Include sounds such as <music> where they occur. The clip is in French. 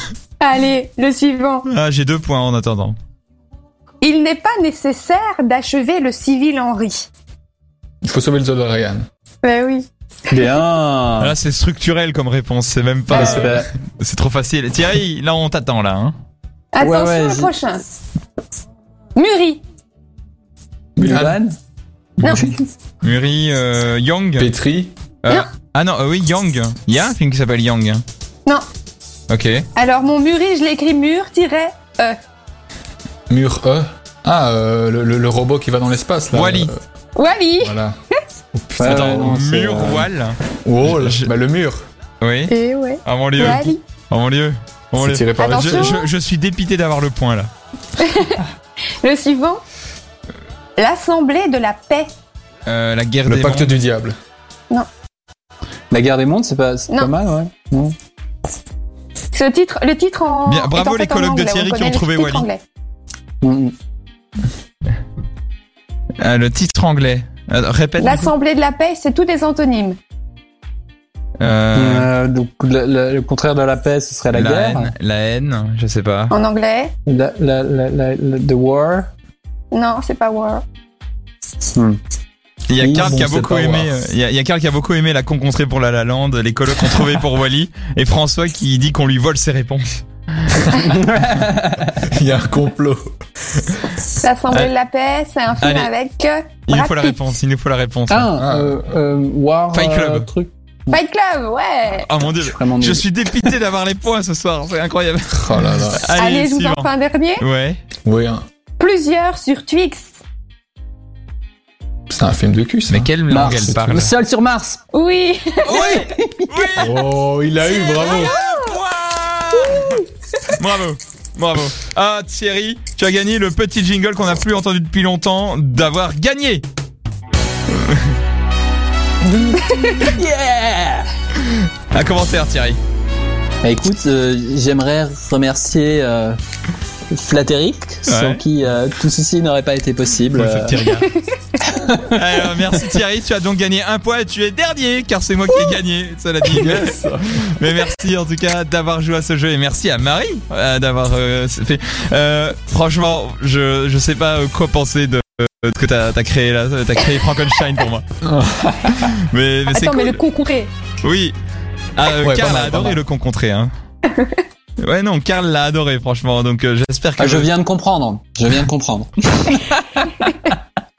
Allez, le suivant. Ah, j'ai deux points en attendant. Il n'est pas nécessaire d'achever le civil Henri. Il faut sauver le soldat Ryan. Ben oui. Ah, Bien. là, c'est structurel comme réponse, c'est même pas. Ah, c'est pas- C'est trop facile. Thierry, là, on t'attend là. Hein. Attention, ouais, le j'ai- prochain. Muri. Mulan. Mulan Non. Muri euh, Young. Petri. Euh, Non. ah non, euh, oui, Young. Il y a un film qui s'appelle Young. Non. Ok. Alors, mon Muri, je l'écris E. mur-e. Mur E. Ah, euh, le, le- le robot qui va dans l'espace là. Wall-E. Euh, Wally. Voilà. Ouais, ouais, Attends, non, c'est, Mur euh, Wall. Oh, là, Je- bah, le mur. Oui. Et Eh ouais. À mon lieu. Wally. À mon lieu. À mon C'est lieu. tiré par le Attention. Je, je- je suis dépité d'avoir le point là. Le suivant. L'Assemblée de la paix. Euh, la guerre Le des pacte mondes. du diable. La guerre des mondes, c'est pas, c'est Non. pas mal, ouais. Non. Ce titre, le titre en. Bien, est bravo en fait les en collègues de anglais, Thierry qui on ont connaît le trouvé titre Wall-E. anglais. Mm. Euh, le titre anglais. Euh, répète. du coup. L'Assemblée de la paix, c'est tous des antonymes. Euh, Euh, donc, la- la- le contraire de la paix, ce serait la, la guerre. haine. La haine. Je sais pas. En anglais. La, la, la, la- la- the war. Non, c'est pas war. Hmm. Il y a Oui, Karl bon, qui a c'est beaucoup pas aimé. voir. euh, Il y a, il y a Karl qui a beaucoup aimé la concontrée pour La La Land, les colocs ont trouvé pour Wally, et François qui dit qu'on lui vole ses réponses. <laughs> Il y a un complot. L'Assemblée Euh, de la paix, c'est un film allez. avec. euh, Il nous Brad faut la Pitt. réponse. hein. Il nous faut la réponse. Ah, Ah. euh, euh, war. Fight euh, Club. truc. Fight Club, ouais. Oh mon dieu, Vraiment je nul. suis dépité d'avoir les points ce soir, c'est incroyable. Oh là là. Allez, je vous en suivant. fais un dernier. Ouais. Oui, hein. Plusieurs sur Twix. c'est un film de cul, ça. Mais quelle langue Mars. elle parle Le sol sur Mars. Oui. Oui Oui Oh, il a eu, bravo. Bravo Bravo Ah Thierry, tu as gagné le petit jingle qu'on n'a plus entendu depuis longtemps d'avoir gagné Yeah. Un commentaire Thierry. Bah, écoute, euh, j'aimerais remercier euh, Flatteric, sans Ouais. qui euh, tout ceci n'aurait pas été possible. Euh, <laughs> Alors, merci Thierry, tu as donc gagné un point et tu es dernier car c'est moi qui ai gagné, cela dit. Mais merci en tout cas d'avoir joué à ce jeu et merci à Marie euh, d'avoir euh, fait. Euh, franchement, je, je sais pas euh, quoi penser de, de ce que t'as as créé là, t'as créé Frankenstein pour moi. mais mais c'est Attends, cool. mais le concouré. Oui. Ah, euh, Ouais, Karl pas a mal, pas adoré mal. le concontré. Hein. ouais, non, Karl l'a adoré, franchement. Donc, euh, j'espère que. ah, je viens de comprendre. Je viens de comprendre.